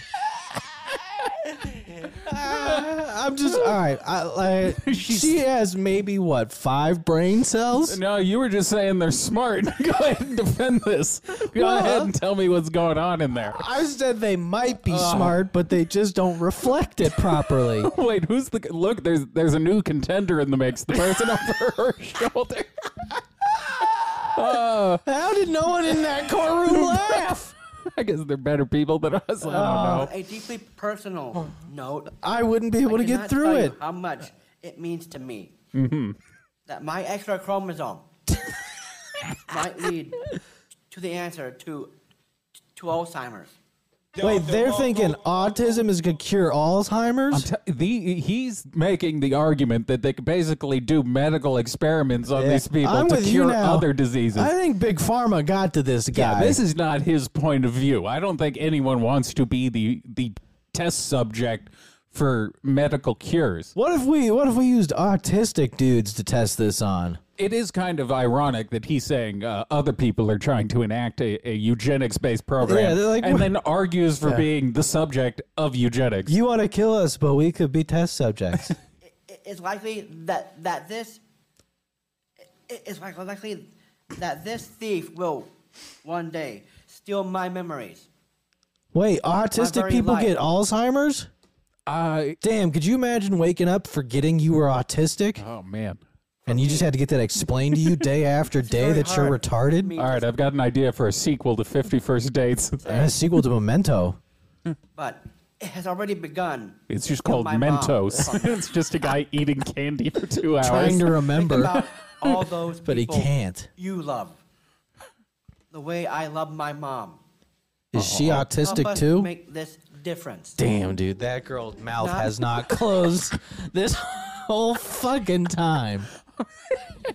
I'm just all right. I, like, she has maybe what five brain cells. No, you were just saying they're smart. Go ahead and defend this. Go Well- ahead and tell me what's going on in there. I said they might be smart, but they just don't reflect it properly. Wait, who's the look? There's there's a new contender in the mix. The person over her shoulder. How did no one in that courtroom laugh? I guess they're better people than us. I don't On know. a deeply personal note, I wouldn't be able I to get cannot through tell you it. how much it means to me that my extra chromosome might lead to the answer to to Alzheimer's. Wait, they're thinking autism is gonna cure I'm Alzheimer's. t- the, he's making the argument that they could basically do medical experiments on Yeah, these people I'm to with you cure now. other diseases. I think Big Pharma got to this guy. yeah, this is not his point of view. I don't think anyone wants to be the the test subject for medical cures. what if we what if we used autistic dudes to test this on? It is kind of ironic that he's saying uh, other people are trying to enact a, a eugenics-based program, Yeah, they're like, and "What?" then argues for being the subject of eugenics. You want to kill us, but we could be test subjects. I- It's likely that that this i- it's like- likely that this thief will one day steal my memories. Wait, autistic very people life. get Alzheimer's? I- Damn, could you imagine waking up forgetting you were autistic oh man! and you just had to get that explained to you day after day very that you're hard. retarded? Me All right, I've got an idea for a sequel to Fifty First Dates. And a sequel to Memento. But it has already begun. It's just Kill called my mom. Mentos. it's just a guy eating candy for two hours. Trying to Think remember, about all those but he people can't. you love. The way I love my mom. Is she Help autistic us too? Make this difference. Damn, dude, that girl's mouth Not- has not closed this whole fucking time.